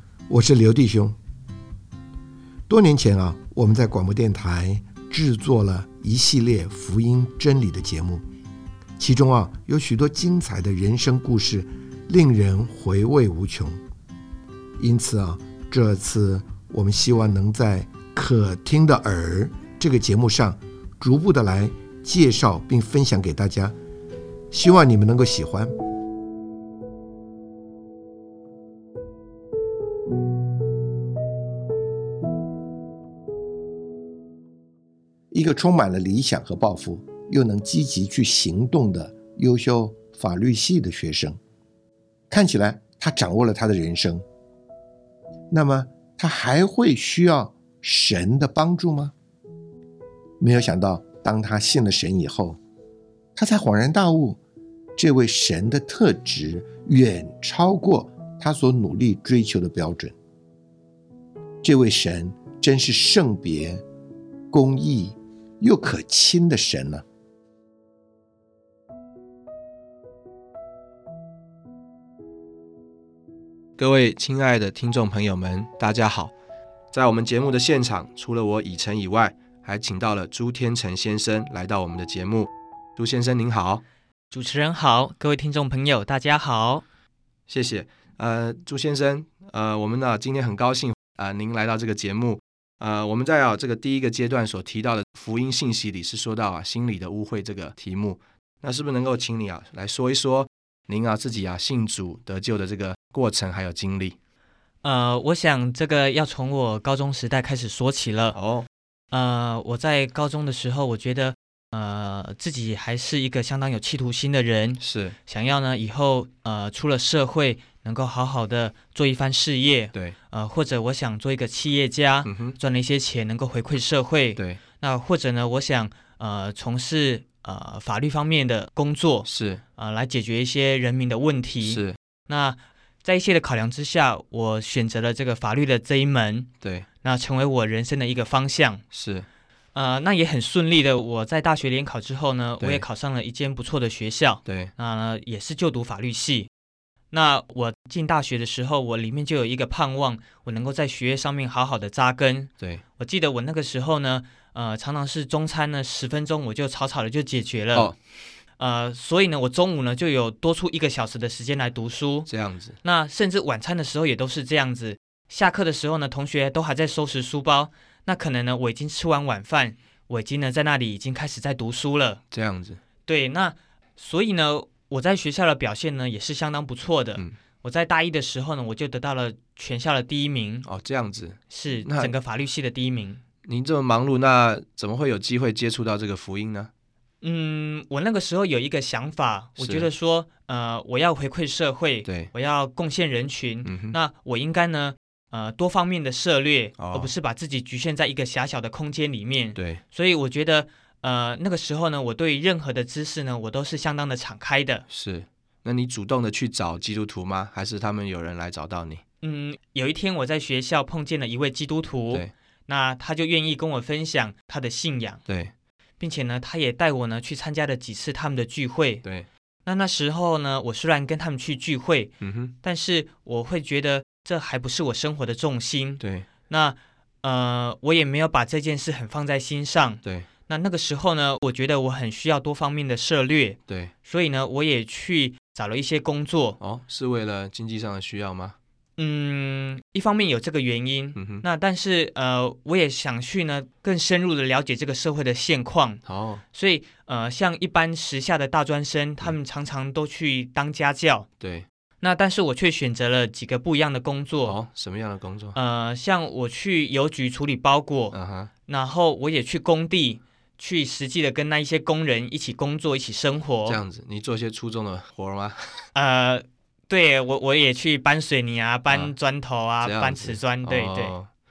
我是刘弟兄。多年前啊，我们在广播电台制作了一系列福音真理的节目，其中啊有许多精彩的人生故事，令人回味无穷。因此啊，这次我们希望能在《可听的耳》这个节目上，逐步的来介绍并分享给大家，希望你们能够喜欢。一个充满了理想和抱负，又能积极去行动的优秀法律系的学生，看起来他掌握了他的人生。那么，他还会需要神的帮助吗？没有想到，当他信了神以后，他才恍然大悟，这位神的特质远超过他所努力追求的标准。这位神真是圣别、公义又可亲的神呢、各位亲爱的听众朋友们，大家好！在我们节目的现场，除了我以晨以外，还请到了朱天成先生来到我们的节目。朱先生您好，主持人好，各位听众朋友，大家好。谢谢。呃，朱先生，呃，我们呢、今天很高兴啊、呃您来到这个节目。呃，我们在啊这个第一个阶段所提到的福音信息里是说到啊心理的污秽这个题目，那是不是能够请你啊来说一说您啊自己啊信主得救的这个过程还有经历？呃，我想这个要从我高中时代开始说起了。哦，呃，我在高中的时候，我觉得呃自己还是一个相当有企图心的人，是想要呢以后呃出了社会能够好好的做一番事业，对，呃或者我想做一个企业家，嗯哼，赚了一些钱能够回馈社会。对，那或者呢，我想呃从事呃法律方面的工作，是呃来解决一些人民的问题。是，那在一切的考量之下，我选择了这个法律的这一门，对，那成为我人生的一个方向。是呃，那也很顺利的，我在大学联考之后呢，对我也考上了一间不错的学校，对，那、呃也是就读法律系。那我进大学的时候，我里面就有一个盼望，我能够在学业上面好好的扎根。对，我记得我那个时候呢，呃，常常是中餐呢十分钟我就草草的就解决了，哦，呃，所以呢，我中午呢就有多出一个小时的时间来读书。这样子，那甚至晚餐的时候也都是这样子。下课的时候呢，同学都还在收拾书包，那可能呢，我已经吃完晚饭，我已经呢在那里已经开始在读书了。这样子，对，那所以呢，我在学校的表现呢也是相当不错的。嗯我在大一的时候呢，我就得到了全校的第一名，哦，这样子。是那整个法律系的第一名。您这么忙碌，那怎么会有机会接触到这个福音呢？嗯，我那个时候有一个想法，我是觉得说，呃，我要回馈社会，对，我要贡献人群，嗯哼，那我应该呢，呃，多方面的涉猎，哦而不是把自己局限在一个狭小的空间里面。对，所以我觉得，呃，那个时候呢，我对任何的知识呢，我都是相当的敞开的。是。那你主动的去找基督徒吗？还是他们有人来找到你？嗯，有一天我在学校碰见了一位基督徒对，那他就愿意跟我分享他的信仰，对并且呢，他也带我呢去参加了几次他们的聚会。对，那那时候呢，我虽然跟他们去聚会，嗯哼，但是我会觉得这还不是我生活的重心。对那呃，我也没有把这件事很放在心上。对那那个时候呢，我觉得我很需要多方面的涉略，对。所以呢，我也去找了一些工作。哦，是为了经济上的需要吗？嗯，一方面有这个原因，嗯哼，那但是呃，我也想去呢更深入的了解这个社会的现况。哦，所以呃，像一般时下的大专嗯生，他们常常都去当家教。对，那但是我却选择了几个不一样的工作，哦，什么样的工作？呃，像我去邮局处理包裹，嗯哼，然后我也去工地，去实际的跟那一些工人一起工作，一起生这活。样子，你做些粗重的活儿吗？呃，对我我也去搬水泥啊，啊搬砖头啊，这样搬子瓷砖，对对。哦